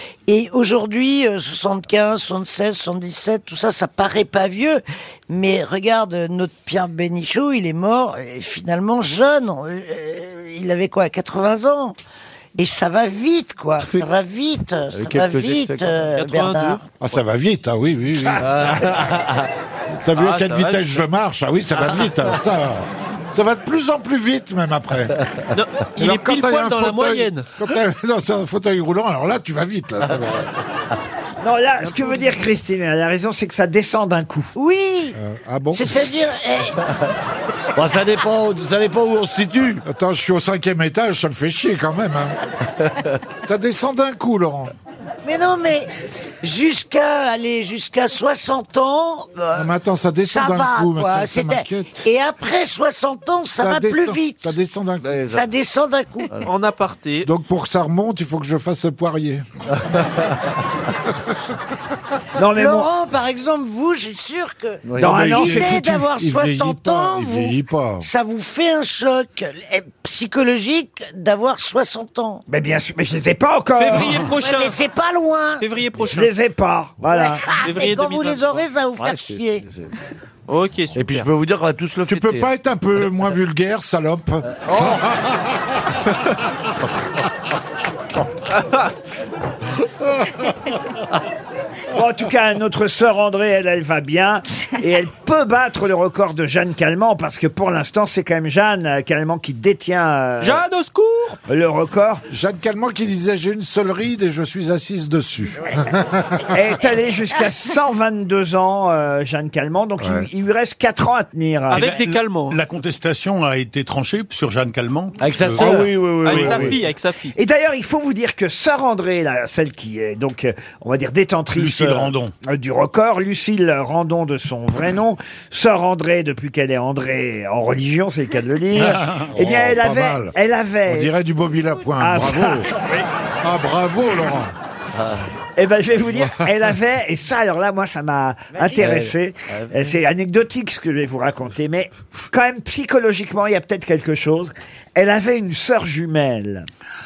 Et aujourd'hui, euh, 75, 76, 77, tout ça, ça paraît pas vieux. Mais regarde, euh, notre Pierre Bénichou, il est mort, et finalement, jeune. On- euh, euh, Il avait quoi, 80 ans? Et ça va vite, quoi. Ah Ça va vite. Ça va vite, euh, Bernard. Ah, ça va vite, ah oui, oui, oui. T'as vu Ah, à quelle ça va vitesse vite. je marche Ah oui, ça va vite, hein, ça. Ça va de plus en plus vite, même après. il Alors, est quand pile t'as poil un dans la fauteuil- moyenne. Quand t'es dans un fauteuil roulant, alors là, tu vas vite, là. ça va. Non, là, ce que veut dire Christine, elle a raison, c'est que ça descend d'un coup. Oui Ah bon C'est-à-dire, eh, Bon, ça dépend, où- ça dépend où on se situe. Attends, je suis au cinquième étage, ça me fait chier quand même. hein. ça descend d'un coup, Laurent. Mais non, mais jusqu'à aller jusqu'à 60 ans, euh, Non, Ah, mais attends, ça descend ça d'un va, coup, mais quoi. ça- ça C'est- m'inquiète. Et après 60 ans, ça, va descend- plus vite. Ça descend d'un coup. Ça descend d'un coup. En aparté. Donc pour que ça remonte, il faut que je fasse le poirier. Non, mais mon- Laurent, par exemple, vous, je suis sûr que Oui. Dans un l'idée an, c'est foutu. d'avoir Il vieillit 60 pas, ans, il vous- vieillit pas. ça vous fait un choc euh, psychologique d'avoir 60 ans. Mais bien sûr, mais je les ai pas encore. Février prochain. Ouais, mais c'est pas loin. Février Je prochain. les ai pas. Voilà. Et Février quand vous les 2023. aurez, ça va vous faire chier. Ok, super. Et puis je peux vous dire qu'on a tous le Tu peux pas être un peu moins vulgaire, salope Euh, oh. Bon, en tout cas, à notre sœur André, elle, elle va bien. Et elle peut battre le record de Jeanne Calment, parce que pour l'instant, c'est quand même Jeanne euh, Calment qui détient euh, Jeanne, au secours le record. Jeanne Calment qui disait j'ai une seule ride et je suis assise dessus. Elle est allée jusqu'à 122 ans, euh, Jeanne Calment. Donc, il- il, lui reste 4 ans à tenir. Ah, Avec des calmants. Eh ben, La contestation a été tranchée sur Jeanne Calment. Avec sa Euh, sœur. Ah oui, oui, oui, Avec oui, sa oui. fille, avec sa fille. Et d'ailleurs, il faut vous dire que Sœur André, là, celle qui est donc, euh, on va dire, détentrice Lucille Randon. euh, du record, Lucille Randon de son vrai nom, Sœur André, depuis qu'elle est André en religion, c'est le cas de le dire, eh bien, Oh, elle pas avait, mal. elle On avait, dirait du Bobby Lapointe. Ah, bravo. ah bravo Laurent. Ah. eh ben, je vais vous dire, elle avait, et ça, alors là, moi, ça m'a intéressé, Et c'est anecdotique ce que je vais vous raconter, mais quand même, psychologiquement, il y a peut-être quelque chose. Elle avait une sœur jumelle.